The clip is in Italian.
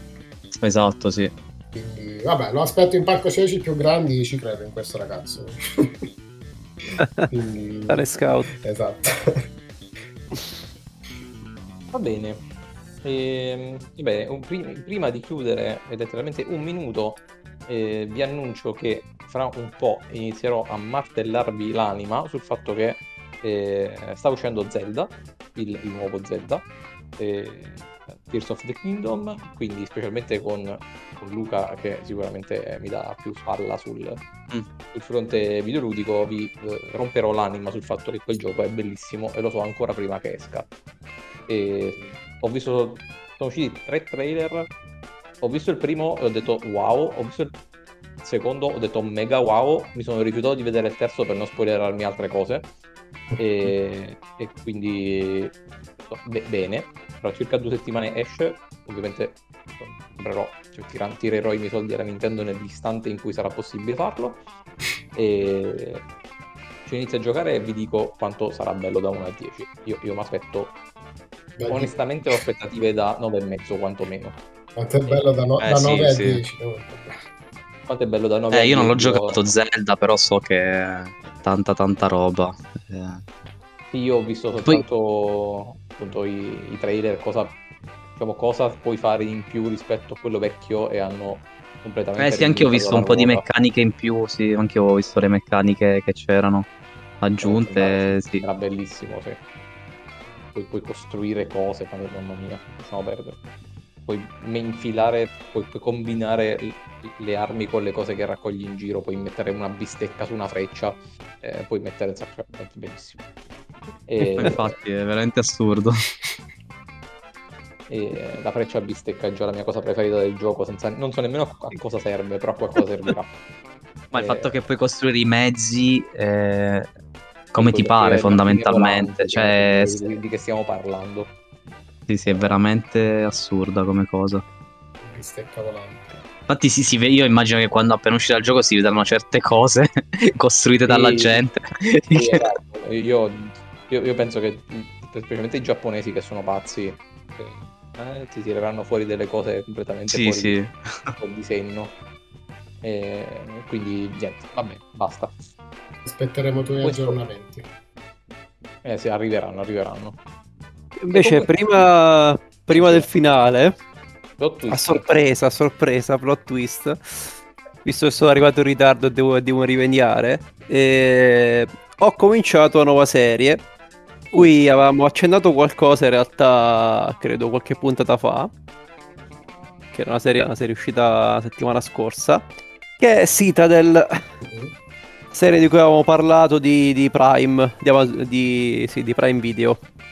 Esatto, sì. Quindi, vabbè, lo aspetto in palcoscenici più grandi, ci credo in questo ragazzo. Quindi, Tale scout. esatto. Va bene. Ehm, bene, un pri- prima di chiudere eh, letteralmente un minuto, eh, vi annuncio che fra un po' inizierò a martellarvi l'anima sul fatto che eh, sta uscendo Zelda, il, il nuovo Zelda, eh, Tears of the Kingdom, quindi specialmente con, con Luca che sicuramente eh, mi dà più spalla sul, Mm. sul fronte videoludico, vi eh, romperò l'anima sul fatto che quel gioco è bellissimo e lo so ancora prima che esca. E ho visto, sono usciti tre trailer, ho visto il primo e ho detto wow, ho visto il secondo, ho detto mega wow, mi sono rifiutato di vedere il terzo per non spoilerarmi altre cose. E, e quindi no, be- bene. Tra circa due settimane esce, ovviamente comprerò, cioè, tiran- tirerò i miei soldi alla Nintendo nell'istante in cui sarà possibile farlo e ci inizio a giocare e vi dico quanto sarà bello da 1 a 10. Io, io mi aspetto, onestamente ho aspettative da 9,5 quantomeno. Quanto è bello da, no- Eh, da sì, 9 a sì. 10. Quanto è bello da 9 a Eh, io non l'ho 10, giocato Zelda, però so che è tanta tanta roba. Eh, Io ho visto Poi- soltanto appunto, i, i trailer, cosa, diciamo, cosa puoi fare in più rispetto a quello vecchio e hanno completamente... Eh sì, anche io ho visto un po' di meccaniche in più, sì, anche io ho visto le meccaniche che c'erano aggiunte, Era- sì. Era bellissimo, sì. Puoi, puoi costruire cose, ma mamma mia, lasciamo perdere. Puoi infilare, puoi, puoi combinare le armi con le cose che raccogli in giro, puoi mettere una bistecca su una freccia, eh, puoi mettere il sacco, è bellissimo. E- Infatti è veramente assurdo. e la freccia a bistecca è già la mia cosa preferita del gioco, senza- non so nemmeno a cosa serve, però a qualcosa servirà. Ma il Eh, fatto che puoi costruire i mezzi eh, come ti pare fondamentalmente, cioè di che stiamo parlando. Sì, sì, è veramente assurda come cosa. Bistecca volante. Infatti sì, si vede- io immagino che quando appena uscirà il gioco si vedranno certe cose costruite dalla Sì. gente. Sì, esatto. io, io- io penso che specialmente i giapponesi che sono pazzi eh, ti tireranno fuori delle cose completamente Sì, fuori sì. col disegno. E quindi niente, vabbè, basta. Aspetteremo i tuoi Questo- aggiornamenti. Eh, sì, arriveranno, arriveranno. Invece, Comunque- prima, prima del finale, a sorpresa, a sorpresa, plot twist. Visto che sono arrivato in ritardo e devo, devo rimediare, eh, ho cominciato una nuova serie. Qui avevamo accennato qualcosa in realtà, credo qualche puntata fa. Che era una serie, una serie uscita la settimana scorsa. Che è Citadel, Mhm. serie di cui avevamo parlato di, di Prime, di, di- sì, di Prime Video.